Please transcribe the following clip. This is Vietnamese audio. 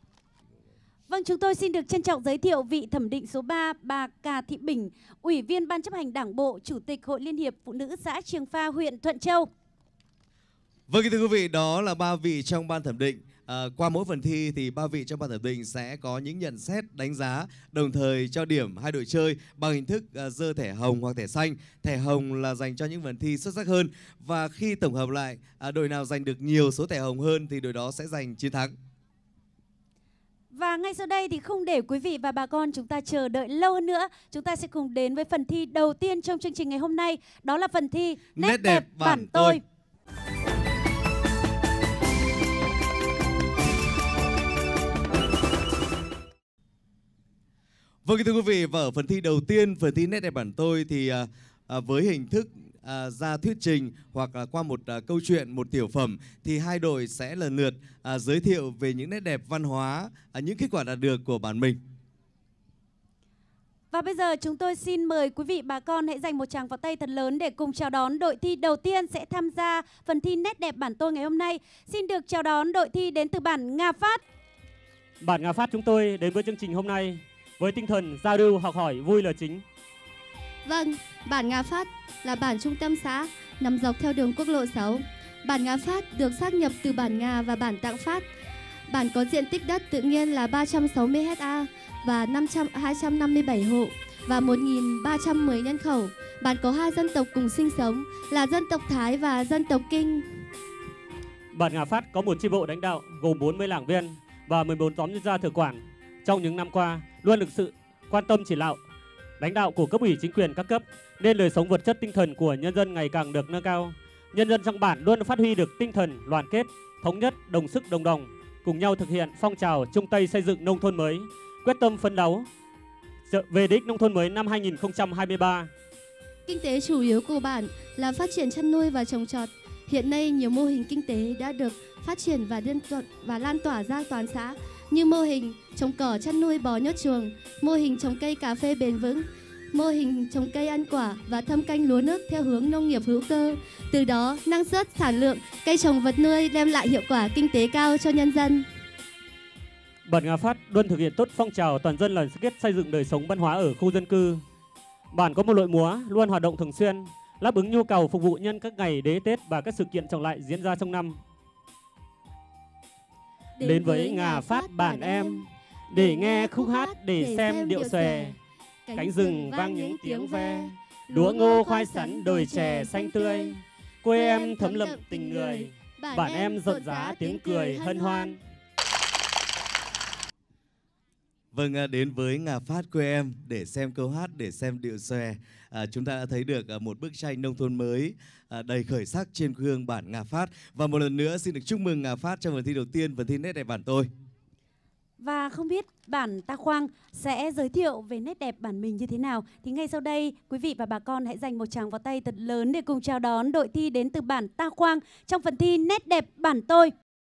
Vâng, chúng tôi xin được trân trọng giới thiệu vị thẩm định số 3, bà Cà Thị Bình, Ủy viên Ban chấp hành Đảng bộ, Chủ tịch Hội Liên hiệp Phụ nữ xã Trường Pha, huyện Thuận Châu. Vâng, thưa quý vị, đó là ba vị trong ban thẩm định. À, qua mỗi phần thi thì ba vị trong ban thẩm định sẽ có những nhận xét, đánh giá, đồng thời cho điểm hai đội chơi bằng hình thức à, dơ thẻ hồng hoặc thẻ xanh. Thẻ hồng là dành cho những phần thi xuất sắc hơn và khi tổng hợp lại, à, đội nào giành được nhiều số thẻ hồng hơn thì đội đó sẽ giành chiến thắng. Và ngay sau đây thì không để quý vị và bà con chúng ta chờ đợi lâu hơn nữa, chúng ta sẽ cùng đến với phần thi đầu tiên trong chương trình ngày hôm nay, đó là phần thi Nét, Nét đẹp bản, bản tôi. Vâng thưa quý vị và ở phần thi đầu tiên, phần thi nét đẹp bản tôi thì à, à, với hình thức à, ra thuyết trình hoặc là qua một à, câu chuyện, một tiểu phẩm thì hai đội sẽ lần lượt à, giới thiệu về những nét đẹp văn hóa, à, những kết quả đạt được của bản mình. Và bây giờ chúng tôi xin mời quý vị bà con hãy dành một tràng pháo tay thật lớn để cùng chào đón đội thi đầu tiên sẽ tham gia phần thi nét đẹp bản tôi ngày hôm nay. Xin được chào đón đội thi đến từ bản Nga Phát. Bản Nga Phát chúng tôi đến với chương trình hôm nay với tinh thần giao lưu học hỏi vui là chính. Vâng, bản Nga Phát là bản trung tâm xã nằm dọc theo đường quốc lộ 6. Bản Nga Phát được xác nhập từ bản Nga và bản Tạng Phát. Bản có diện tích đất tự nhiên là 360 ha và 500 257 hộ và 1.310 nhân khẩu. Bản có hai dân tộc cùng sinh sống là dân tộc Thái và dân tộc Kinh. Bản Ngà Phát có một chi bộ đánh đạo gồm 40 làng viên và 14 tóm nhân gia thừa quản. Trong những năm qua, luôn được sự quan tâm chỉ đạo lãnh đạo của cấp ủy chính quyền các cấp nên đời sống vật chất tinh thần của nhân dân ngày càng được nâng cao. Nhân dân trong bản luôn phát huy được tinh thần đoàn kết, thống nhất, đồng sức đồng lòng cùng nhau thực hiện phong trào chung tay xây dựng nông thôn mới, quyết tâm phấn đấu về đích nông thôn mới năm 2023. Kinh tế chủ yếu của bản là phát triển chăn nuôi và trồng trọt. Hiện nay nhiều mô hình kinh tế đã được phát triển và liên và lan tỏa ra toàn xã như mô hình trồng cỏ chăn nuôi bò nhốt chuồng, mô hình trồng cây cà phê bền vững, mô hình trồng cây ăn quả và thâm canh lúa nước theo hướng nông nghiệp hữu cơ. Từ đó, năng suất, sản lượng, cây trồng vật nuôi đem lại hiệu quả kinh tế cao cho nhân dân. Bản Ngà Phát luôn thực hiện tốt phong trào toàn dân là kết xây dựng đời sống văn hóa ở khu dân cư. Bản có một đội múa luôn hoạt động thường xuyên, đáp ứng nhu cầu phục vụ nhân các ngày đế Tết và các sự kiện trọng lại diễn ra trong năm. Đến với Nga Phát bản em, để nghe khúc hát, để xem điệu xòe. Cánh rừng vang những tiếng ve, lúa ngô khoai sắn đồi chè xanh tươi. Quê em thấm lậm tình người, bản em rộn rã tiếng cười hân hoan. Vâng, à, đến với Ngà Phát quê em để xem câu hát, để xem điệu xòe. À, chúng ta đã thấy được à, một bức tranh nông thôn mới à, đầy khởi sắc trên quê hương bản Ngà Phát. Và một lần nữa xin được chúc mừng Ngà Phát trong phần thi đầu tiên, phần thi nét đẹp bản tôi. Và không biết bản Ta Khoang sẽ giới thiệu về nét đẹp bản mình như thế nào thì ngay sau đây quý vị và bà con hãy dành một tràng vào tay thật lớn để cùng chào đón đội thi đến từ bản Ta Khoang trong phần thi nét đẹp bản tôi.